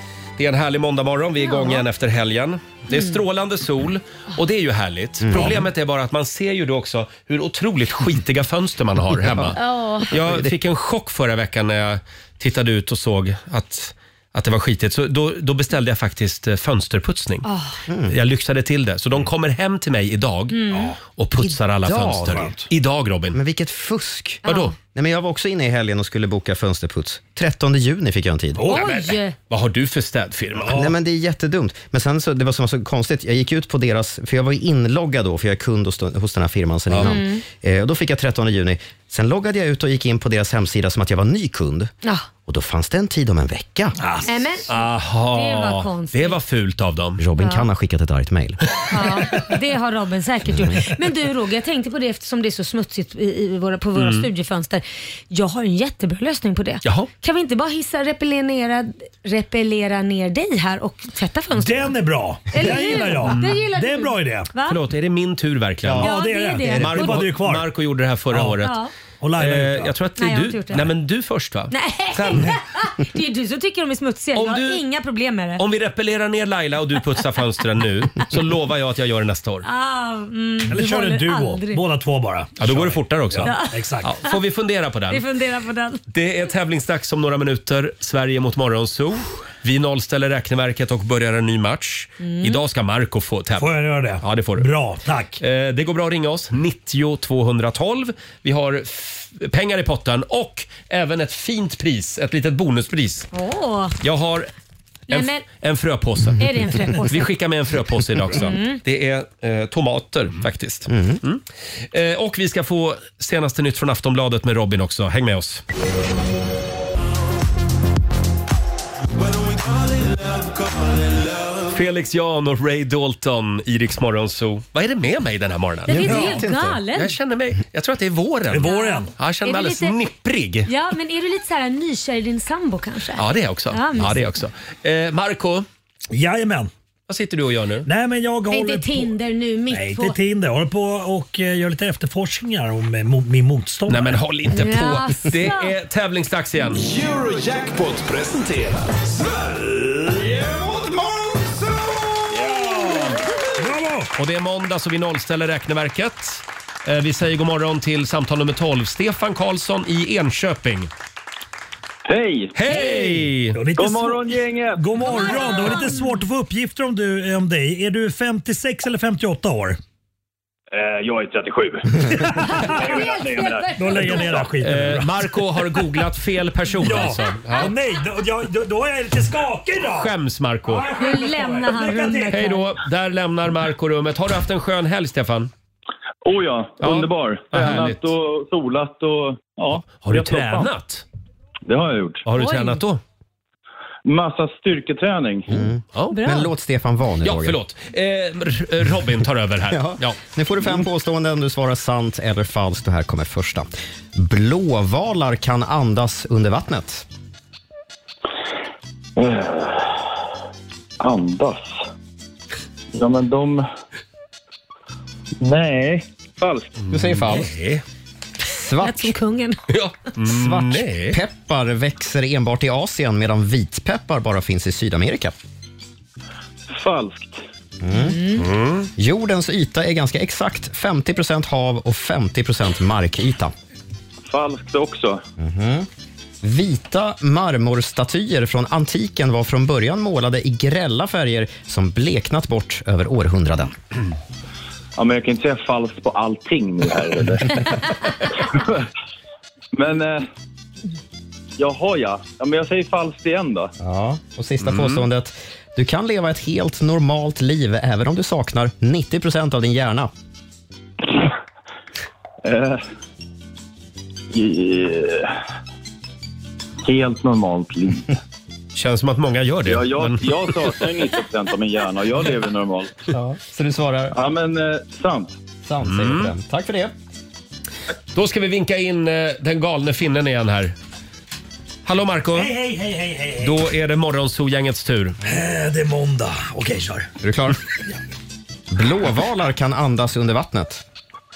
Det är en härlig måndagmorgon. Vi är igång igen efter helgen. Det Mm. är strålande sol och det är ju härligt. Mm. Problemet är bara att man ser ju då också hur otroligt skitiga fönster man har hemma. Ja. Jag fick en chock förra veckan när jag tittade ut och såg att, att det var skitigt. Så då, då beställde jag faktiskt eh, fönsterputsning. Ah. Mm. Jag lyxade till det. Så de kommer hem till mig idag Mm. och putsar alla Idag, fönster. skönt. Idag Robin. Men vilket fusk! Vadå? Ja. Nej, men jag var också inne i helgen och skulle boka fönsterputs. 13 juni fick jag en tid. Åh, Oj. men, Vad har du för städfirma? Nej men det är jättedumt. Men sen så, det var så, så konstigt, jag gick ut på deras, för jag var ju inloggad då, för jag är kund hos, hos den här firman sen Ja. innan. Mm. Eh, och då fick jag 13 juni. Sen loggade jag ut och gick in på deras hemsida som att jag var ny kund. Ja. Och då fanns det en tid om en vecka. Nej, men, Aha, Det var konstigt. Det var fult av dem. Robin Ja. kan ha skickat ett argt mejl. Ja, det har Robin säkert gjort. Men du Roger, jag tänkte på det eftersom det är så smutsigt i, i våra, på våra Mm. studiefönster. Jag har en jättebra lösning på det. Jaha. Kan vi inte bara hissa repellera, repellera ner dig här och tvätta fönstren? Den är bra. Eller Den hur? gillar jag. Den gillar det är en du. bra idé. Va? Förlåt, är det min tur verkligen? Ja, Ja, det är det är det. det. Det Marco, var du kvar. Marco gjorde det här förra Ja. året. Ja. Och Laila Eh, gjort, va? jag tror att det är Nej, jag har du. inte gjort det. Nej, men du först va? Nej, Sen. det är du som tycker de är smutsiga. jag har inga problem med det. Om vi repellerar ner Laila och du putsar fönstren nu så lovar jag att jag gör det nästa år. Ah, mm, Eller du kör håller en duo. aldrig. Båda två bara. Ja, då går det fortare också. Ja, exakt. Ja, får vi fundera på Vi den? funderar på den. Det är tävlingsdags om några minuter. Sverige mot Morgonzoo. Vi nollställer räkneverket och börjar en ny match. Mm. Idag ska Marco få tävla. Får jag göra det? Ja, det får du. Bra, tack. Eh, Det går bra att ringa oss. 90 212. Vi har f- pengar i potten och även ett fint pris, ett litet bonuspris. Åh. Jag har Nej, en, men- en fröpåse. Är det en fröpåse? Vi skickar med en fröpåse idag också. Mm. Det är eh, tomater faktiskt. Mm. Eh, och vi ska få senaste nytt från Aftonbladet med Robin också. Häng med oss. Felix Jan och Ray Dalton i Rix Morgonzoo. Vad är det med mig den här morgonen? Det är Jag helt vet inte. galen. Jag känner mig... Jag tror att det är våren. Det är våren. Ja, jag känner mig Är det alldeles lite- nipprig. Ja, men är du lite så här nykär i din sambo kanske? Ja, det är jag också. Ja, men- Ja, det är jag också. Eh, Marco. Jajamän. Vad sitter du och gör nu? Nej, men jag Nej, håller inte Tinder nu mitt Nej, på. inte Tinder. Jag håller på och eh, gör lite efterforskningar om eh, mo- min motståndare. Nej, men håll inte på. Jaså. Det är tävlingsdags igen. Eurojackpot presenterar Sverige mot Och det är måndag så vi nollställer räkneverket. Eh, Vi säger god morgon till samtal nummer 12, Stefan Karlsson i Enköping. Hej! Hej! Det var lite God svår- morgon gänget! God morgon! Det var lite svårt att få uppgifter om, du, eh, om dig. Är du 56 eller 58 år? Eh, jag är 37. Då lägger jag ner den här skiten. Eh, Marco har googlat fel person Ja. alltså. Ja. Åh, nej, då, jag, då, då är jag lite skakig idag. Skäms Marco. Nu lämnar han rummet. Hej då, där lämnar Marco rummet. Har du haft en skön helg Stefan? Oh ja, Ja. underbar. Vad Tränat härligt. och solat och ja. Har du jag toppar. tränat? Det har jag gjort. Har du Oj. tränat då? Mm. Massa styrketräning. Men låt Stefan vara nu, Ja, Roger. förlåt. Eh, R- eh, Robin tar över här. Ja. Ja. Nu får du fem påståenden. Du svarar sant eller falskt. Det här kommer första. Blåvalar kan andas under vattnet. Andas. Ja men de... Nej. Falskt. Du säger falskt. Nej. Lät som kungen. Ja. Svartpeppar växer enbart i Asien medan vitpeppar bara finns i Sydamerika. Falskt. Mm. Jordens yta är ganska exakt 50 hav och 50 markyta. Falskt också. Mhm. Vita marmorstatyer från antiken var från början målade i grälla färger som bleknat bort över århundraden. Ja, men jag kan inte säga falskt på allting nu här. Eller? men... Eh, jaha, ja. ja. Men jag säger falskt igen då. Ja, och sista Mm. påståendet. Du kan leva ett helt normalt liv även om du saknar 90 av din hjärna. Eh, i, helt normalt liv. Känns som att många gör det. Ja, jag, men- jag saknar 90 procent av min hjärna och jag lever normalt. Ja, så du svarar? Ja, men eh, sant. Sant säger Mm. den. Tack för det. Då ska vi vinka in eh, den galne finnen igen här. Hallå Marco. Hej, hej, hej, hej, hej. hej. Då är det Morgonzoo-gängets tur. Eh, Det är måndag. Okej, kör. Är du klar? Blåvalar kan andas under vattnet.